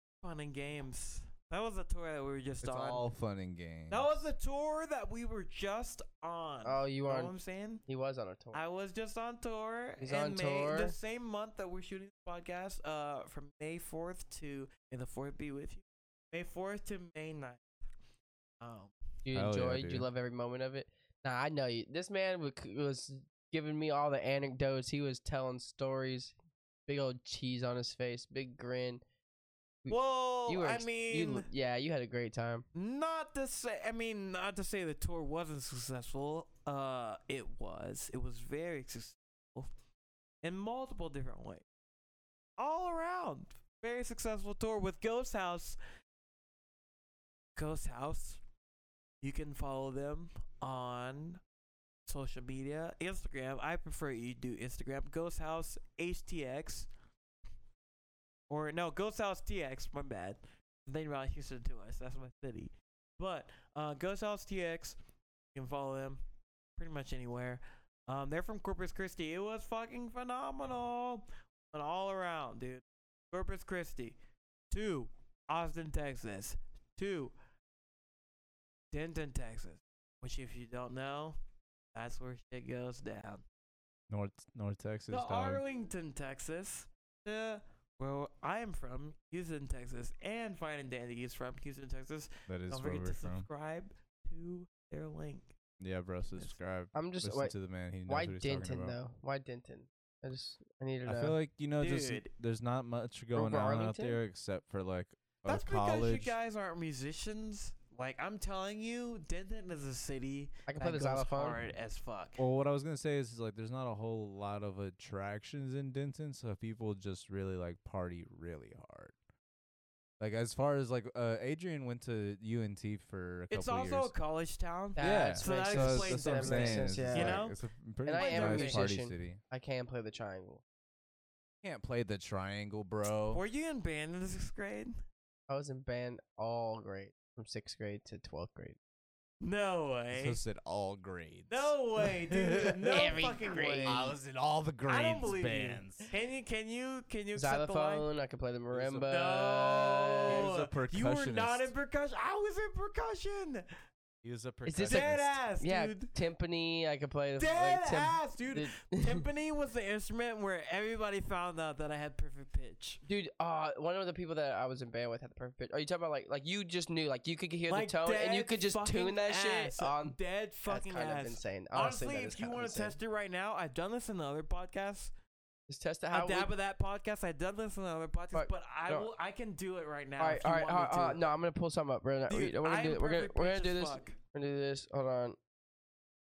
fun and games. That was the tour that we were just It's on. all fun and games. that was the tour that we were just on. Oh, you know are. what I'm saying? He was on a tour. I was just on tour He's in on May, tour. the same month that we're shooting the podcast. Uh, from May fourth to May the fourth be with you. May fourth to May 9th. Um, you Hell yeah, enjoyed. you dude. love every moment of it. Nah, I know you. This man wa- c- was giving me all the anecdotes. He was telling stories. Big old cheese on his face. Big grin. You- well, you were. Oh, I ex- mean, you, yeah, you had a great time. not to say i mean not to say the tour wasn't successful uh it was it was very successful in multiple different ways all around very successful tour with ghost house ghost house you can follow them on social media instagram i prefer you do instagram ghost house htx or no ghost house tx my bad they brought Houston to us. That's my city. But uh, Ghost House TX, you can follow them pretty much anywhere. Um, they're from Corpus Christi. It was fucking phenomenal, and all around, dude. Corpus Christi to Austin, Texas to Denton, Texas. Which, if you don't know, that's where shit goes down. North North Texas. No, dog. Arlington, Texas. Uh, where I am from, Houston, Texas, and Fine and Dandy is from Houston, Texas. that is Don't where forget we're to from. subscribe to their link. Yeah, bro. Subscribe. I'm just. Listen Wait, to the man. He knows why what he's talking Denton about. though? uh, Why Denton? I just. I need to know. I feel like you know, just Dude. there's not much going on out Arlington? there except for like a That's because you Oh, college. guys aren't musicians. Like I'm telling you, Denton is a city I can that play the goes xylophone. hard as fuck. well, what I was gonna say is, is like there's not a whole lot of attractions in Denton, so people just really like party really hard. Like as far as like uh, Adrian went to UNT for a couple It's also years. a college town. That yeah, makes So that sense. So it's- explains that's what I'm that. saying. Makes it's sense, yeah. like, You know? it's a pretty I am a nice party musician. city. I can play the triangle. Can't play the triangle, bro. Were you in band in sixth grade? I was in band all grade from sixth grade to twelfth grade. No way. So said all grades. no way, dude. No Every fucking grade. way. I was in all the grades I don't believe bands. you. Can you can you can you accept the line? Xylophone. I can play the There's a- marimba. was No, a you were not percussionist. in percussion. I was in percussion. He was a Is this a- Dead percussionist. ass, Yeah, dude. timpani. I could play the Dead like, tim- ass, dude. the- Timpani was the instrument where everybody found out that I had perfect pitch. Dude, uh, one of the people that I was in band with had the perfect pitch. Are you talking about like like you just knew like you could hear like, the tone and you dead could just fucking tune that ass. shit on? dead fucking that's kind ass. of insane. Honestly, Honestly, that is if you kind of want to insane. test it right now, I've done this in the other podcasts. just test it I how dab Uh, we- of that podcast. I've done this in the other podcast, Alright, but I no. will. I can do it right now. All right, if you all right, all right, want me all to. right. No, I'm gonna pull something up. We're gonna, Dude, we're I gonna am do it. We're gonna perfect we're gonna pitch do as this. fuck. We're gonna do this. Hold on.